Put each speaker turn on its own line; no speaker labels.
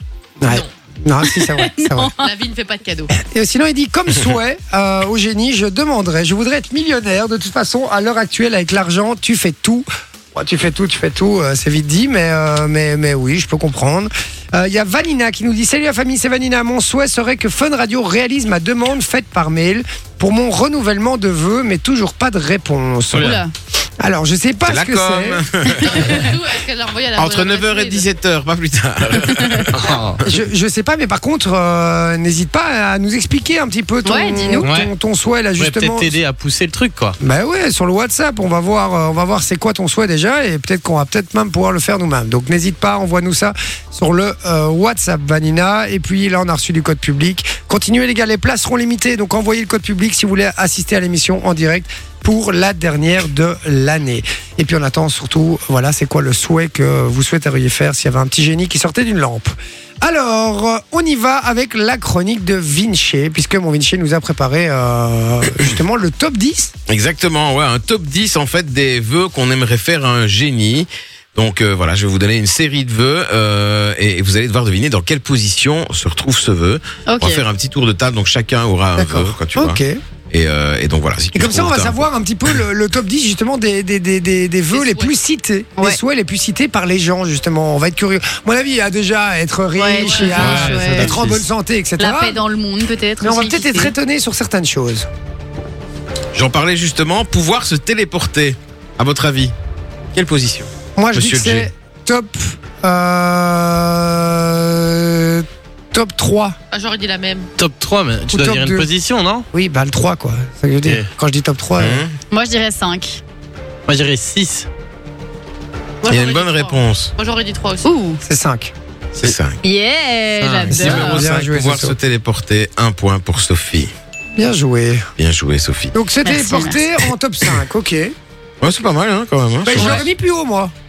Ouais. Non, si, c'est vrai, c'est vrai.
La vie ne fait pas de cadeaux.
Et sinon, il dit comme souhait euh, au génie, je demanderais, je voudrais être millionnaire. De toute façon, à l'heure actuelle, avec l'argent, tu fais tout. Ouais, tu fais tout, tu fais tout, euh, c'est vite dit, mais, euh, mais, mais oui, je peux comprendre. Euh, Il y a Vanina qui nous dit Salut la famille, c'est Vanina. Mon souhait serait que Fun Radio réalise ma demande faite par mail pour mon renouvellement de vœux, mais toujours pas de réponse.
Oula.
Oula.
Alors, je sais pas
C'est
ce
la
que
com.
c'est.
Entre 9h et 17h, pas plus tard.
hein.
Je, je sais pas, mais par contre, euh, n'hésite pas à nous expliquer un petit peu ton,
Ouais, dis-nous.
ton,
Ouais.
ton souhait là
Je vais
justement.
peut-être t'aider à pousser le truc, quoi.
Bah ouais, sur le WhatsApp, on va voir, euh, on va voir c'est quoi ton souhait déjà et peut-être qu'on va peut-être même pouvoir le faire nous-mêmes. Donc n'hésite pas, envoie-nous ça sur le euh, WhatsApp Vanina. Et puis là, on a reçu du code public. Continuez les gars, les places seront limitées, donc envoyez le code public si vous voulez assister à l'émission en direct pour la dernière de l'année. Et puis on attend surtout, voilà, c'est quoi le souhait que vous souhaiteriez faire s'il y avait un petit génie qui sortait d'une lampe. Alors, euh, on y va avec la chronique de Vinci, puisque mon Vinci nous a préparé euh, justement le top 10
Exactement, ouais, un top 10 en fait des vœux qu'on aimerait faire à un génie. Donc euh, voilà, je vais vous donner une série de vœux euh, et vous allez devoir deviner dans quelle position se retrouve ce vœu.
Ok.
On va faire un petit tour de table, donc chacun aura un vœu, quoi, tu vois.
ok.
Et, euh, et donc voilà. si tu
Et comme ça, on va
trouves, t'as un
savoir un petit peu le, le top 10 justement des, des, des, des, des vœux
Des
les
souhaits.
plus cités.
Ouais.
Les souhaits les plus cités par les gens, justement. On va être curieux. À Mon avis, il y a déjà être riche,
Ouais,
il y
ouais,
a
ouais.
être en bonne santé, etc.
La paix dans le monde, peut-être.
Mais on va
aussi,
peut-être
qui
être
sait.
étonné sur certaines choses.
J'en parlais justement, pouvoir se téléporter. À votre avis, quelle position
Moi, je
Monsieur
dis que
G.
c'est top. euh, top 3.
Ah, J'aurais dit la même.
Top 3, mais tu
Ou
dois
top
dire une
deux.
position, non
Oui, bah le 3, quoi. C'est ça que je veux dire.
Ok.
Quand je dis top 3. euh,
Hein
Moi, je dirais 5.
Moi, je dirais 6.
Moi,
Il y
j'aurais
a une
dit
bonne
trois.
réponse.
Moi j'aurais dit 3 aussi.
Ouh.
C'est 5.
C'est ça.
Yeah,
Cinq.
C'est numéro
j'adore.
bien
5,
joué,
pouvoir
Soso.
se téléporter. Un point pour Sophie.
Bien joué.
Bien joué, Sophie.
Donc, se
Merci,
téléporter en top 5. Ok.
Ouais, c'est pas mal, hein, quand même. hein.
Bah,
C'est-
j'aurais mis plus haut, moi.